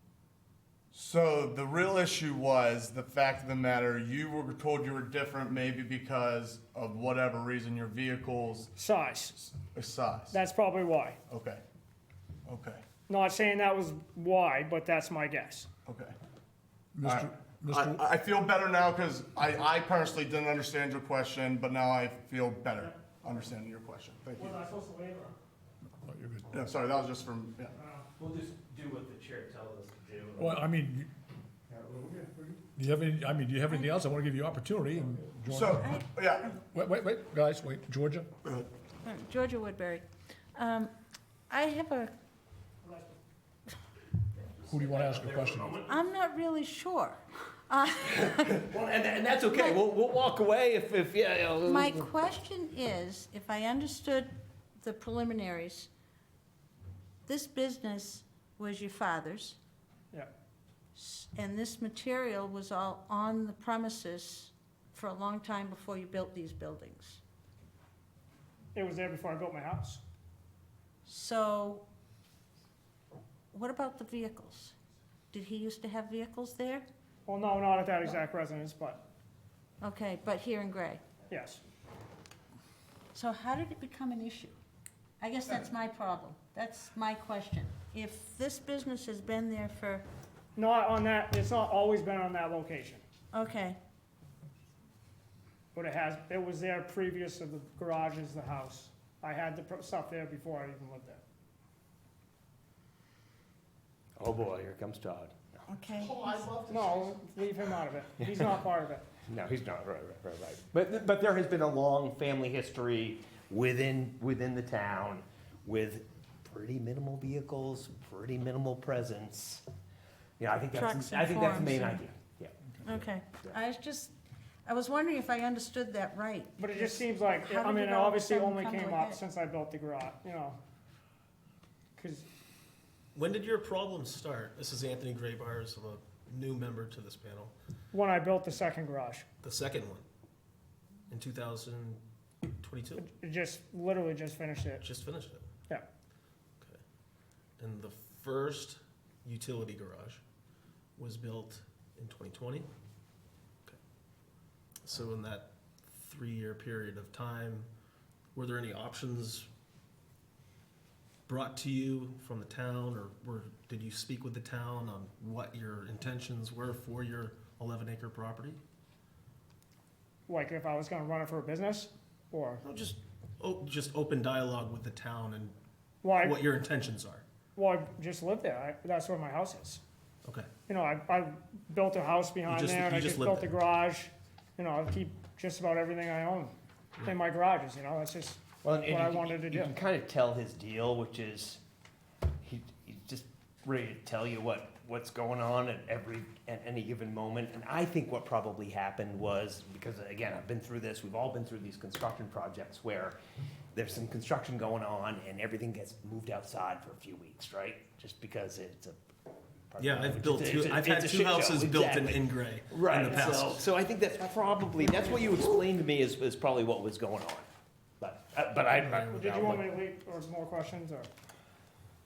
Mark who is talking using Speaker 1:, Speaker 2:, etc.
Speaker 1: So the real issue was the fact of the matter, you were told you were different maybe because of whatever reason your vehicle's
Speaker 2: Size.
Speaker 1: size.
Speaker 2: That's probably why.
Speaker 1: Okay. Okay.
Speaker 2: Not saying that was why, but that's my guess.
Speaker 1: Okay.
Speaker 3: Mr.
Speaker 1: I,
Speaker 3: Mr.
Speaker 1: I feel better now because I, I personally didn't understand your question, but now I feel better understanding your question. Thank you.
Speaker 2: I supposed to waiver?
Speaker 3: Oh, you're good.
Speaker 1: Yeah, sorry, that was just from, yeah.
Speaker 4: We'll just do what the chair tells us to do.
Speaker 3: Well, I mean, you- do you have any, I mean, do you have anything else? I want to give you opportunity and
Speaker 1: So,
Speaker 3: Georgia.
Speaker 1: yeah,
Speaker 3: Wait, wait, wait, guys, wait, Georgia?
Speaker 5: Mm, Georgia Woodbury. Um, I have a,
Speaker 3: Who do you want to ask a question?
Speaker 5: I'm not really sure.
Speaker 4: Well, and, and that's okay, we'll, we'll walk away if, if, yeah, you know,
Speaker 5: My question is, if I understood the preliminaries, this business was your father's,
Speaker 2: Yeah,
Speaker 5: s- and this material was all on the premises for a long time before you built these buildings.
Speaker 2: it was there before I built my house.
Speaker 5: So what about the vehicles? Did he used to have vehicles there?
Speaker 2: Well, no, not at that exact residence, but
Speaker 5: Okay, but here in Gray.
Speaker 2: yes.
Speaker 5: So how did it become an issue? I guess that's my problem. That's my question. If this business has been there for,
Speaker 2: Not on that, it's not always been on that location,
Speaker 5: okay,
Speaker 2: but it has, it was there previous to the garage is the house. I had the pro- stuff there before I even lived there.
Speaker 4: Oh, boy, here comes Todd.
Speaker 5: okay.
Speaker 2: No, leave him out of it. He's not part of it.
Speaker 4: No, he's not, right, right, right, right. But, but there has been a long family history within, within the town with pretty minimal vehicles, pretty minimal presence. Yeah, I think
Speaker 5: Trucks
Speaker 4: that's,
Speaker 5: and
Speaker 4: I think that's
Speaker 5: farms
Speaker 4: the main
Speaker 5: and-
Speaker 4: idea, yeah.
Speaker 5: Okay. I was just, I was wondering if I understood that right.
Speaker 2: But it just seems like, I
Speaker 5: How did
Speaker 2: mean,
Speaker 5: it
Speaker 2: it
Speaker 5: all of a
Speaker 2: obviously
Speaker 5: sudden
Speaker 2: only
Speaker 5: come to
Speaker 2: came
Speaker 5: a
Speaker 2: up
Speaker 5: head?
Speaker 2: since I built the garage, you know. Cause
Speaker 6: When did your problems start? This is Anthony Graybars, I'm a new member to this panel.
Speaker 2: when I built the second garage,
Speaker 6: The second one, in 2022,
Speaker 2: it just, literally just finished it.
Speaker 6: just finished it.
Speaker 2: Yeah.
Speaker 6: Okay. And the first utility garage was built in 2020. Okay. So in that three-year period of time, were there any options brought to you from the town, or were, did you speak with the town on what your intentions were for your 11-acre property?
Speaker 2: Like if I was gonna run it for a business or,
Speaker 6: No, just, oh, just open dialogue with the town and
Speaker 2: well, I,
Speaker 6: what your intentions are.
Speaker 2: well, I just lived there. I, that's where my house is.
Speaker 6: Okay.
Speaker 2: You know, I, I built a house behind
Speaker 6: just-
Speaker 2: there and
Speaker 6: you
Speaker 2: I
Speaker 6: just
Speaker 2: just
Speaker 6: lived
Speaker 2: built a
Speaker 6: there.
Speaker 2: garage. You know, I keep just about everything I own in my garages, you know, it's just,
Speaker 4: Well, and,
Speaker 2: what
Speaker 4: you
Speaker 2: I
Speaker 4: can-
Speaker 2: wanted to
Speaker 4: You
Speaker 2: do.
Speaker 4: can kind of tell his deal, which is he, he's just ready to tell you what, what's going on at every, at any given moment. And I think what probably happened was, because again, I've been through this, we've all been through these construction projects where there's some construction going on and everything gets moved outside for a few weeks, right? Just because it's a.
Speaker 6: Yeah, I've built
Speaker 4: It's a-
Speaker 6: two,
Speaker 4: it's a-
Speaker 6: I've had
Speaker 4: it's a
Speaker 6: two
Speaker 4: shit show,
Speaker 6: houses built in,
Speaker 4: exactly.
Speaker 6: in gray in the
Speaker 4: Right, so,
Speaker 6: past.
Speaker 4: so I think that's probably, that's what you explained to me is, is probably what was going on. But, uh, but I. I-
Speaker 2: did you want me to leave or more questions or?